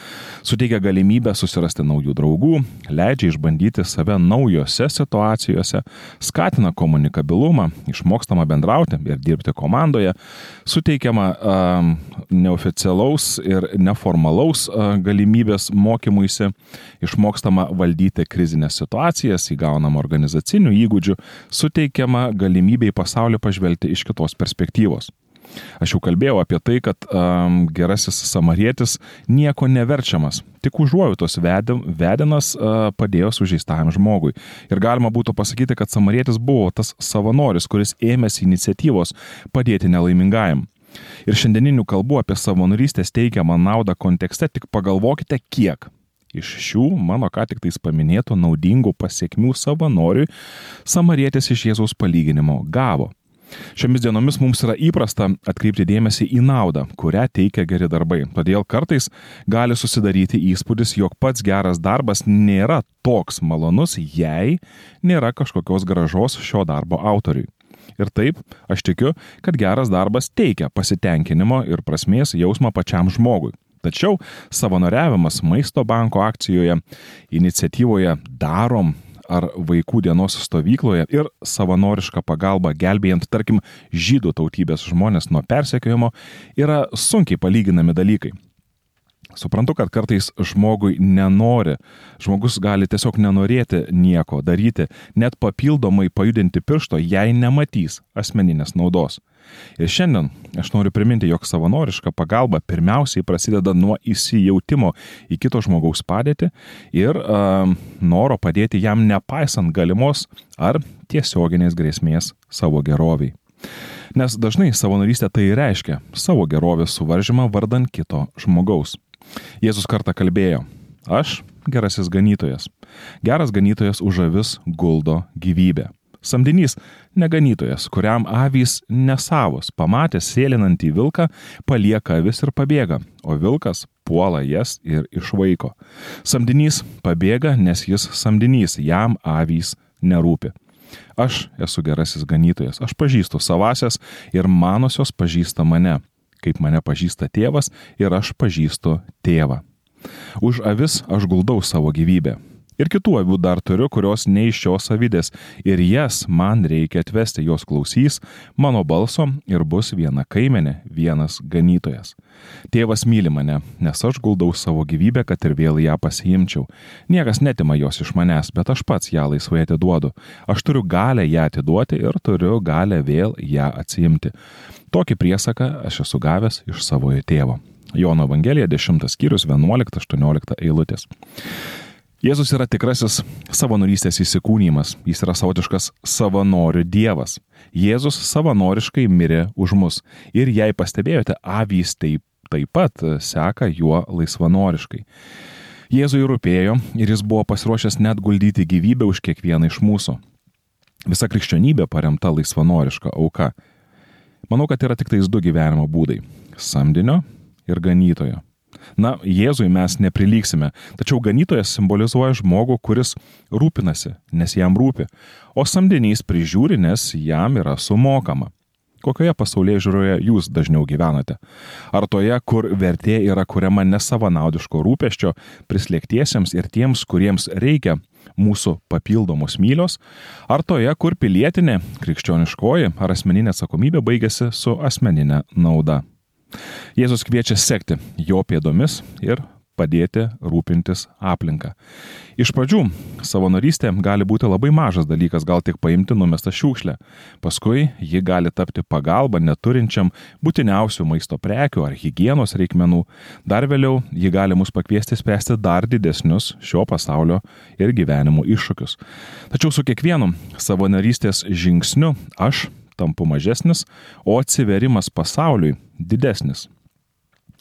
Suteikia galimybę susirasti naujų draugų, leidžia išbandyti save naujose situacijose, skatina komunikabilumą, išmokstama bendrauti ir dirbti komandoje, suteikiama uh, neoficialaus ir neformalaus uh, galimybės mokymuisi, išmokstama valdyti krizinės situacijas, įgaunama organizacinių įgūdžių, suteikiama galimybė į pasaulį pažvelgti iš kitos perspektyvos. Aš jau kalbėjau apie tai, kad um, gerasis samarietis nieko neverčiamas, tik užuojautos vedinas uh, padėjo sužeistajam žmogui. Ir galima būtų pasakyti, kad samarietis buvo tas savanoris, kuris ėmėsi iniciatyvos padėti nelaimingajam. Ir šiandieninių kalbų apie savanorystės teikiamą naudą kontekste tik pagalvokite, kiek iš šių mano ką tik tais paminėtų naudingų pasiekmių savanoriui samarietis iš Jėzaus palyginimo gavo. Šiomis dienomis mums yra įprasta atkreipti dėmesį į naudą, kurią teikia geri darbai. Todėl kartais gali susidaryti įspūdis, jog pats geras darbas nėra toks malonus, jei nėra kažkokios gražos šio darbo autoriui. Ir taip, aš tikiu, kad geras darbas teikia pasitenkinimo ir prasmės jausmą pačiam žmogui. Tačiau savanoriavimas maisto banko akcijoje, iniciatyvoje darom ar vaikų dienos stovykloje ir savanoriška pagalba gelbėjant, tarkim, žydų tautybės žmonės nuo persekiojimo yra sunkiai palyginami dalykai. Suprantu, kad kartais žmogui nenori, žmogus gali tiesiog nenorėti nieko daryti, net papildomai pajudinti piršto, jei nematys asmeninės naudos. Ir šiandien aš noriu priminti, jog savanoriška pagalba pirmiausiai prasideda nuo įsijautimo į kito žmogaus padėtį ir uh, noro padėti jam nepaisant galimos ar tiesioginės grėsmės savo geroviai. Nes dažnai savanorystė tai reiškia savo gerovės suvaržymą vardant kito žmogaus. Jėzus kartą kalbėjo, aš gerasis ganytojas. Geras ganytojas už avis guldo gyvybę. Samdinys neganytojas, kuriam avys nesavos, pamatęs sėlinantį vilką, palieka avis ir pabėga, o vilkas puola jas ir išvaiko. Samdinys pabėga, nes jis samdinys, jam avys nerūpi. Aš esu gerasis ganytojas, aš pažįstu savasias ir manosios pažįsta mane, kaip mane pažįsta tėvas ir aš pažįstu tėvą. Už avis aš guldau savo gyvybę. Ir kitų avių dar turiu, kurios ne iš šios savydės. Ir jas man reikia atvesti, jos klausys mano balso ir bus viena kaimenė, vienas ganytojas. Tėvas myli mane, nes aš guldau savo gyvybę, kad ir vėl ją pasiimčiau. Niekas netima jos iš manęs, bet aš pats ją laisvai atiduodu. Aš turiu galę ją atiduoti ir turiu galę vėl ją atsiimti. Tokį priesaką aš esu gavęs iš savojo tėvo. Jono Evangelija 10 skyrius 11-18 eilutės. Jėzus yra tikrasis savanorystės įsikūnymas, jis yra savotiškas savanorių dievas. Jėzus savanoriškai mirė už mus ir jei pastebėjote, avys taip, taip pat seka juo laisvanoriškai. Jėzui rūpėjo ir jis buvo pasiruošęs net guldyti gyvybę už kiekvieną iš mūsų. Visa krikščionybė paremta laisvanoriška auka. Manau, kad yra tik tais du gyvenimo būdai - samdinio ir ganytojo. Na, Jėzui mes neprilygsime, tačiau ganytojas simbolizuoja žmogų, kuris rūpinasi, nes jam rūpi, o samdinys prižiūri, nes jam yra sumokama. Kokioje pasaulyje žiūroje jūs dažniau gyvenate? Ar toje, kur vertė yra kuriama nesavanaudiško rūpeščio prislėgtiesiems ir tiems, kuriems reikia mūsų papildomos mylios, ar toje, kur pilietinė, krikščioniškoji ar asmeninė atsakomybė baigėsi su asmeninė nauda? Jėzus kviečia sekti jo pėdomis ir padėti rūpintis aplinką. Iš pradžių savanorystė gali būti labai mažas dalykas, gal tik paimti numestą šiukšlę. Paskui ji gali tapti pagalba neturinčiam būtiniausių maisto prekių ar hygienos reikmenų. Dar vėliau ji gali mus pakviesti spręsti dar didesnius šio pasaulio ir gyvenimo iššūkius. Tačiau su kiekvienu savanorystės žingsniu aš tampu mažesnis, o atsiverimas pasauliui didesnis.